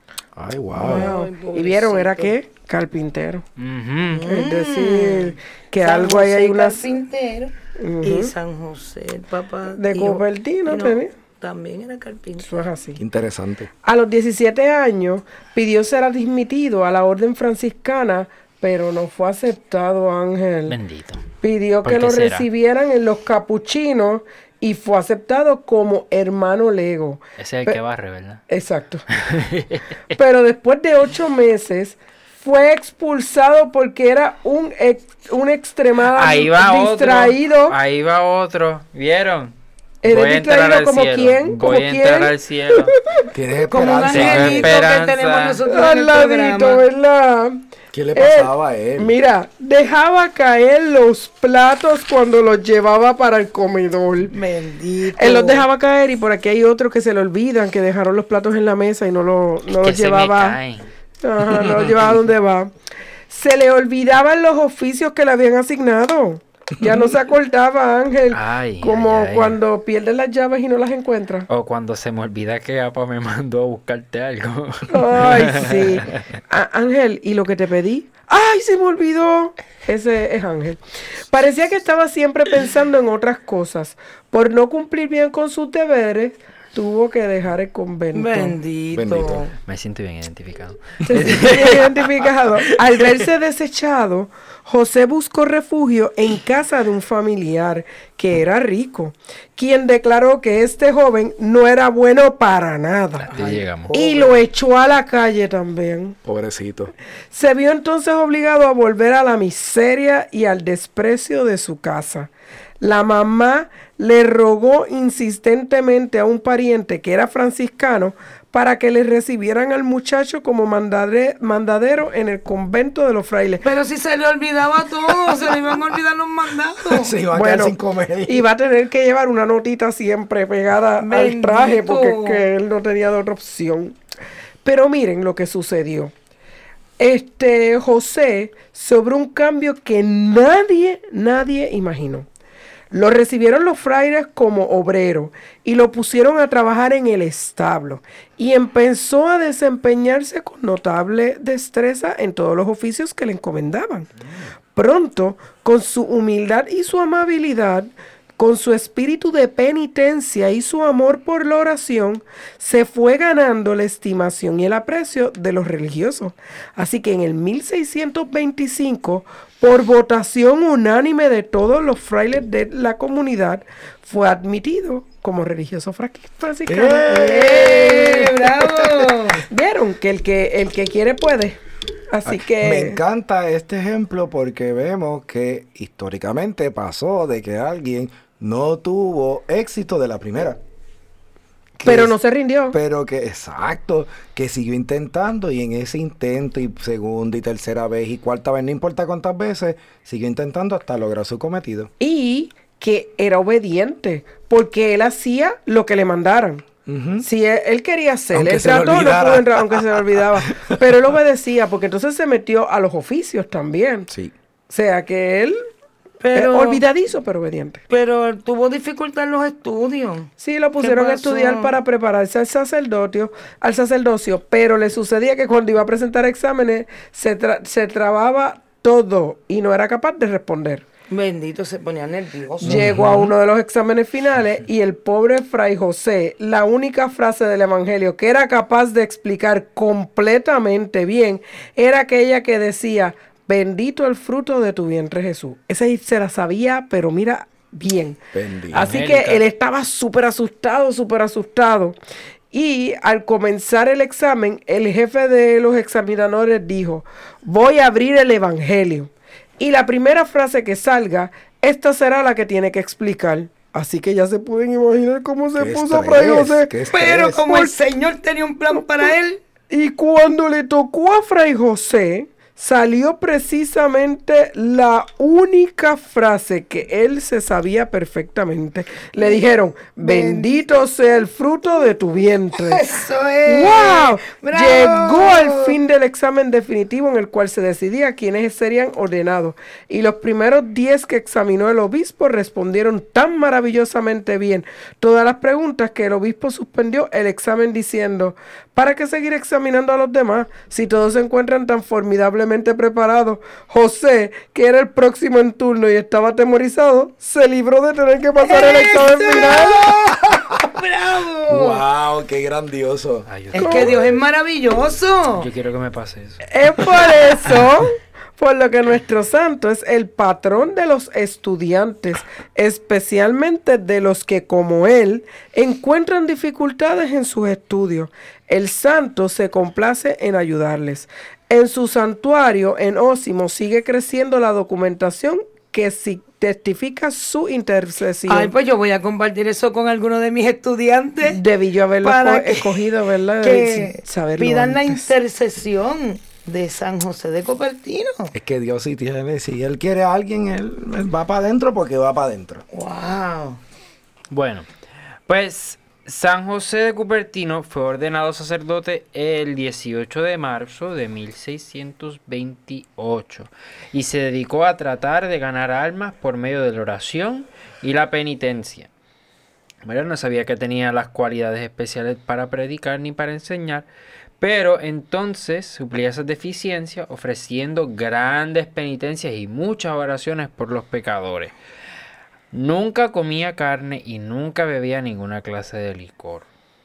Ay, wow. Wow. Y vieron, ¿era qué? Carpintero. Ujú. Es decir, que San algo ahí hay unas... carpintero y San José, el papá. De Cupertino y no, tenía. También era carpintero. Eso es así. Qué interesante. A los 17 años pidió ser admitido a la orden franciscana, pero no fue aceptado, Ángel. Bendito. Pidió ¿Por que lo será? recibieran en los capuchinos y fue aceptado como hermano lego. Ese es el Pe- que barre, ¿verdad? Exacto. pero después de ocho meses fue expulsado porque era un, ex- un Ahí va distraído. otro. Ahí va otro. ¿Vieron? ¿Eres Voy distraído como quién? Voy ¿Como a entrar quién? al cielo. Tienes Como un esperanza. Angelito que esperanza. tenemos nosotros Al en el ladito, programa. ¿verdad? ¿Qué le Él, pasaba a él? Mira, dejaba caer los platos cuando los llevaba para el comedor. Bendito. Él los dejaba caer y por aquí hay otros que se le olvidan que dejaron los platos en la mesa y no, lo, no los llevaba. Ajá, no los llevaba donde va. Se le olvidaban los oficios que le habían asignado. Ya no se acordaba, Ángel. Ay, como ay, ay. cuando pierdes las llaves y no las encuentras. O cuando se me olvida que Apa me mandó a buscarte algo. Ay, sí. Ángel, ¿y lo que te pedí? ¡Ay, se me olvidó! Ese es Ángel. Parecía que estaba siempre pensando en otras cosas. Por no cumplir bien con sus deberes, tuvo que dejar el convento. Bendito. Bendito. Me siento bien identificado. Se siente bien identificado. Al verse desechado, José buscó refugio en casa de un familiar que era rico, quien declaró que este joven no era bueno para nada. Llegamos. Y lo echó a la calle también. Pobrecito. Se vio entonces obligado a volver a la miseria y al desprecio de su casa. La mamá le rogó insistentemente a un pariente que era franciscano para que le recibieran al muchacho como mandade- mandadero en el convento de los frailes. Pero si se le olvidaba todo, se le iban a olvidar los mandatos. Se iba a quedar sin comer. y va a tener que llevar una notita siempre pegada al traje porque es Bendito. que él no tenía de otra opción. Pero miren lo que sucedió. Este José sobre un cambio que nadie, nadie imaginó. Lo recibieron los frailes como obrero y lo pusieron a trabajar en el establo y empezó a desempeñarse con notable destreza en todos los oficios que le encomendaban. Pronto, con su humildad y su amabilidad, con su espíritu de penitencia y su amor por la oración, se fue ganando la estimación y el aprecio de los religiosos. Así que en el 1625, por votación unánime de todos los frailes de la comunidad, fue admitido como religioso fra- franciscano. ¡Eh, bravo! Vieron que el que el que quiere puede. Así que Me encanta este ejemplo porque vemos que históricamente pasó de que alguien no tuvo éxito de la primera. Pero es- no se rindió. Pero que, exacto, que siguió intentando y en ese intento y segunda y tercera vez y cuarta vez, no importa cuántas veces, siguió intentando hasta lograr su cometido. y que era obediente, porque él hacía lo que le mandaran. Si él, él quería hacer, Aunque él trató, no pudo entrar, aunque se le olvidaba. Pero él obedecía, porque entonces se metió a los oficios también. Sí. O sea que él, Pero, eh, olvidadizo, pero obediente. pero él tuvo dificultad en los estudios. Sí, lo pusieron a estudiar para prepararse al sacerdocio, al sacerdocio, pero le sucedía que cuando iba a presentar exámenes se, tra- se trababa todo y no era capaz de responder. Bendito, se ponía nervioso. Llegó a uno de los exámenes finales y el pobre Fray José, la única frase del Evangelio que era capaz de explicar completamente bien era aquella que decía, bendito el fruto de tu vientre Jesús. Esa sí se la sabía, pero mira bien. Bendito. Así que él estaba súper asustado, súper asustado. Y al comenzar el examen, el jefe de los examinadores dijo, voy a abrir el Evangelio. Y la primera frase que salga, esta será la que tiene que explicar. Así que ya se pueden imaginar cómo se Qué puso Fray José. Pero como el Señor tenía un plan para él, Y cuando le tocó a Fray José, salió precisamente la única frase que él se sabía perfectamente. Le dijeron, bendito sea el fruto de tu vientre. eso es. ¡Wow! ¡Bravo! Llegó al fin del examen definitivo en el cual se decidía quiénes serían ordenados. Y los primeros 10 que examinó el obispo respondieron tan maravillosamente bien todas las preguntas que el obispo suspendió el examen diciendo, ¿para qué seguir examinando a los demás si todos se encuentran tan formidablemente preparados? José, que era el próximo en turno y estaba atemorizado, se libró de tener que pasar el examen final. ¡Bravo! ¡Wow! ¡Qué grandioso! Ay, Es que Dios es maravilloso. yo quiero que me pase eso. Es por eso, por lo que nuestro santo es el patrón de los estudiantes, especialmente de los que, como él, encuentran dificultades en sus estudios. El santo se complace en ayudarles. En su santuario, en Ósimo, sigue creciendo la documentación que si- testifica su intercesión. Ay, pues yo voy a compartir eso con algunos de mis estudiantes. Debí yo haberlo para esco- que- escogido, ¿verdad? Que pidan la intercesión de San José de Copertino. Es que Dios sí tiene, si Él quiere a alguien, Él, él va para adentro porque va para adentro. Wow. Bueno, pues San José de Cupertino fue ordenado sacerdote el 18 de marzo de 1628 y se dedicó a tratar de ganar almas por medio de la oración y la penitencia. Bueno, no sabía que tenía las cualidades especiales para predicar ni para enseñar, pero entonces suplía esas deficiencias ofreciendo grandes penitencias y muchas oraciones por los pecadores. Nunca comía carne y nunca bebía ninguna clase de licor.